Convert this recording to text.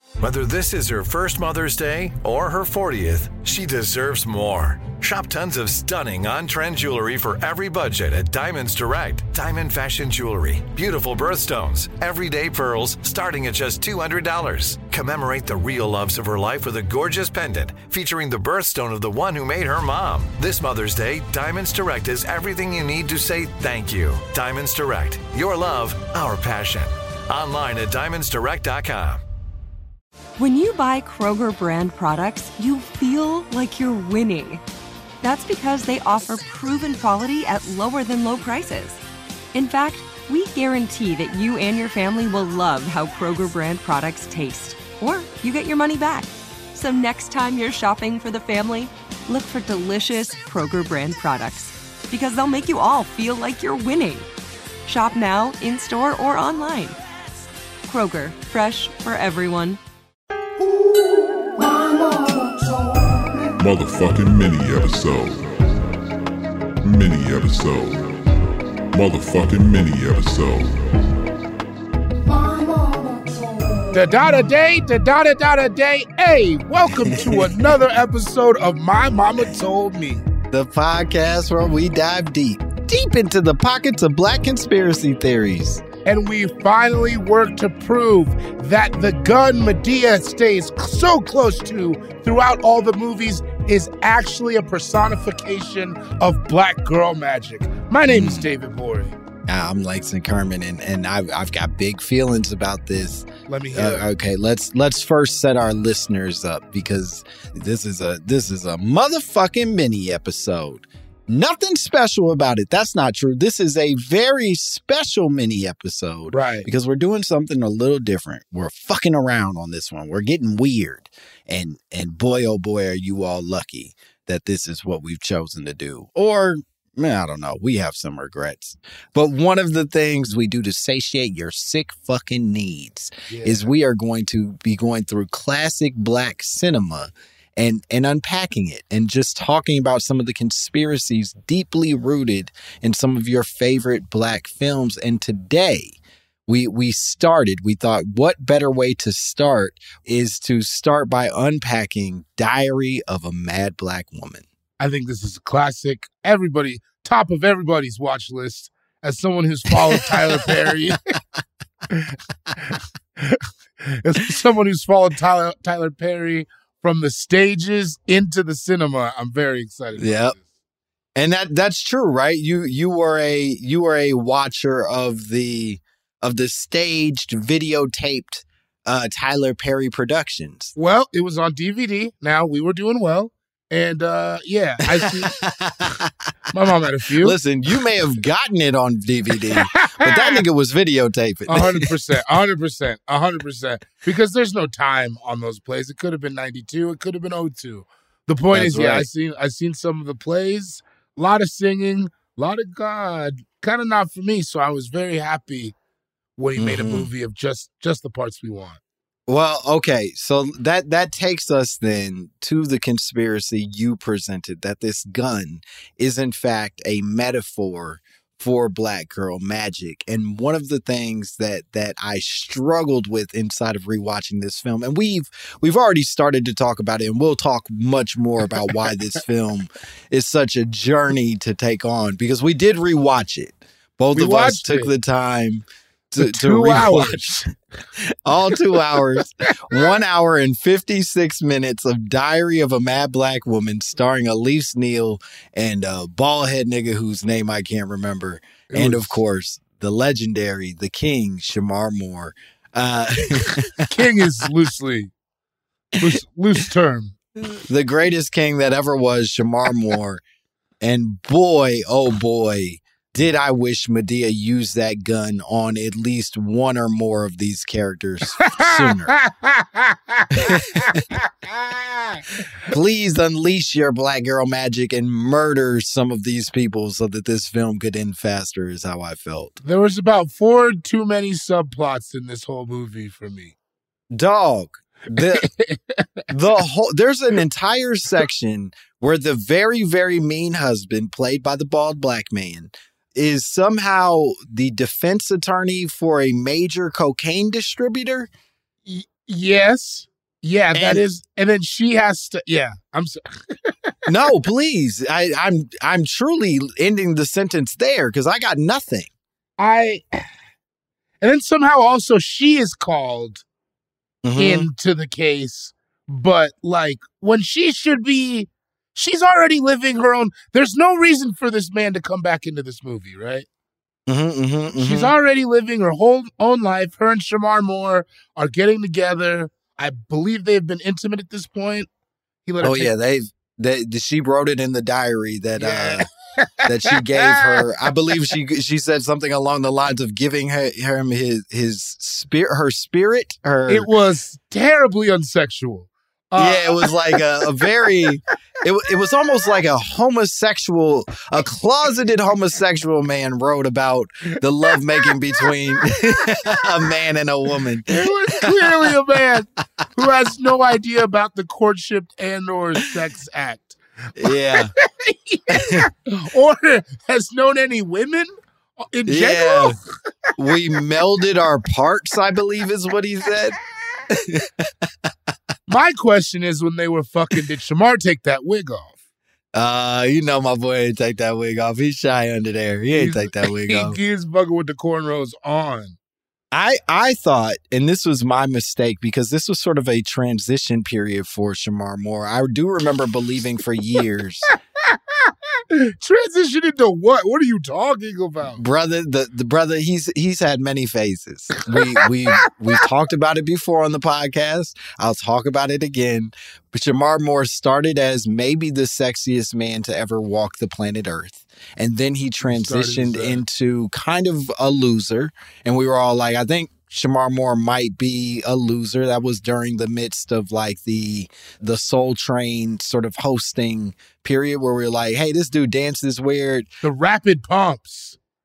Whether this is her first Mother's Day or her 40th, she deserves more. Shop tons of stunning on trend jewelry for every budget at Diamonds Direct. Diamond fashion jewelry, beautiful birthstones, everyday pearls starting at just $200. Commemorate the real loves of her life with a gorgeous pendant featuring the birthstone of the one who made her mom. This Mother's Day, Diamonds Direct is everything you need to say thank you. Diamonds Direct, your love, our passion. Online at diamondsdirect.com. When you buy Kroger brand products, you feel like you're winning. That's because they offer proven quality at lower than low prices. In fact, we guarantee that you and your family will love how Kroger brand products taste, or you get your money back. So next time you're shopping for the family, look for delicious Kroger brand products because they'll make you all feel like you're winning. Shop now, in store, or online. Kroger, fresh for everyone. Motherfucking mini episode. Mini episode. Motherfucking mini episode. Da da da day, da da da da da day. Hey, welcome to another episode of My Momma Told Me. The podcast where we dive deep, deep into the pockets of black conspiracy theories. And we finally work to prove that the gun Madea stays so close to throughout all the movies is actually a personification of black girl magic. My name is David Gborie. I'm Langston Kerman, and, and I've, I've got big feelings about this. Let me hear. Uh, okay, let's let's first set our listeners up because this is a this is a motherfucking mini episode. Nothing special about it. That's not true. This is a very special mini episode. Right. Because we're doing something a little different. We're fucking around on this one. We're getting weird. And and boy oh boy are you all lucky that this is what we've chosen to do. Or I don't know. We have some regrets. But one of the things we do to satiate your sick fucking needs Yeah. is we are going to be going through classic black cinema and and unpacking it and just talking about some of the conspiracies deeply rooted in some of your favorite black films and today we we started we thought what better way to start is to start by unpacking diary of a mad black woman I think this is a classic. Everybody, top of everybody's watch list. As someone who's followed Tyler Perry, as someone who's followed Tyler Tyler Perry from the stages into the cinema, I'm very excited. Yep. and that that's true right you you were a you were a watcher of the of the staged videotaped uh Tyler Perry productions Well, it was on DVD. Now we were doing well, and uh yeah, I see. My mom had a few. Listen, you may have gotten it on DVD, but that nigga was videotaping. A hundred percent, a hundred percent, a hundred percent. Because there's no time on those plays. It could have been ninety two. It could have been 02. The point That's is, yeah, I right. seen I seen some of the plays. A lot of singing, a lot of God. Kind of not for me. So I was very happy when he made a Mhm. movie of just just the parts we want. Well, okay, so that that takes us then to the conspiracy you presented that this gun is in fact a metaphor for black girl magic. And one of the things that that I struggled with inside of rewatching this film and we've we've already started to talk about it and we'll talk much more about why this film is such a journey to take on because we did rewatch it. Both We of us took it. the time to, The to rewatch. all two hours, one hour and 56 minutes of Diary of a Mad Black Woman starring Elise Neal and a bald head nigga whose name I can't remember. And of course, the legendary, the king, Shemar Moore. Uh, King is loosely loose, loose term. the greatest king that ever was, Shemar Moore. And boy, oh boy, did I wish Madea used that gun on at least one or more of these characters sooner. Please unleash your black girl magic and murder some of these people so that this film could end faster, is how I felt. There was about four too many subplots in this whole movie for me. Dog. The the whole there's an entire section where the very, very mean husband, played by the bald black man, is somehow the defense attorney for a major cocaine distributor. Y- yes. Yeah, that And- is, and then she has to. Yeah, I'm. So, no, please. I, I'm I'm truly ending the sentence there because I got nothing. I, and then somehow also she is called Mhm. into the case, but like when she should be, she's already living her own. There's no reason for this man to come back into this movie, right? Mhm, mhm, mhm. She's already living her whole own life. Her and Shemar Moore are getting together. I believe they've been intimate at this point. He let Oh yeah, they they she wrote it in the diary that Yeah. uh that she gave her. I believe she she said something along the lines of giving her him his his spirit her spirit her It was terribly unsexual. Uh, yeah, it was like a, a very, it, it was almost like a homosexual, a closeted homosexual man wrote about the lovemaking between a man and a woman. It was clearly a man who has no idea about the courtship and or sex act. Yeah, or has known any women in yeah. general. We melded our parts, I believe is what he said. My question is when they were fucking, did Shemar take that wig off? Uh, you know my boy ain't take that wig off. He's shy under there. He ain't He's- take that wig He, off. he's fucking with the cornrows on. I I thought, and this was my mistake because this was sort of a transition period for Shemar Moore. I do remember believing for years, Transition into what? What are you talking about? brother. The the brother he's he's had many phases. We we we've talked about it before on the podcast. I'll talk about it again. But Shemar Moore started as maybe the sexiest man to ever walk the planet Earth. And then he transitioned into kind of a loser. And we were all like, I think Shemar Moore might be a loser. That was during the midst of like the the Soul Train sort of hosting period where we are like, hey, this dude dances weird. The rapid pumps.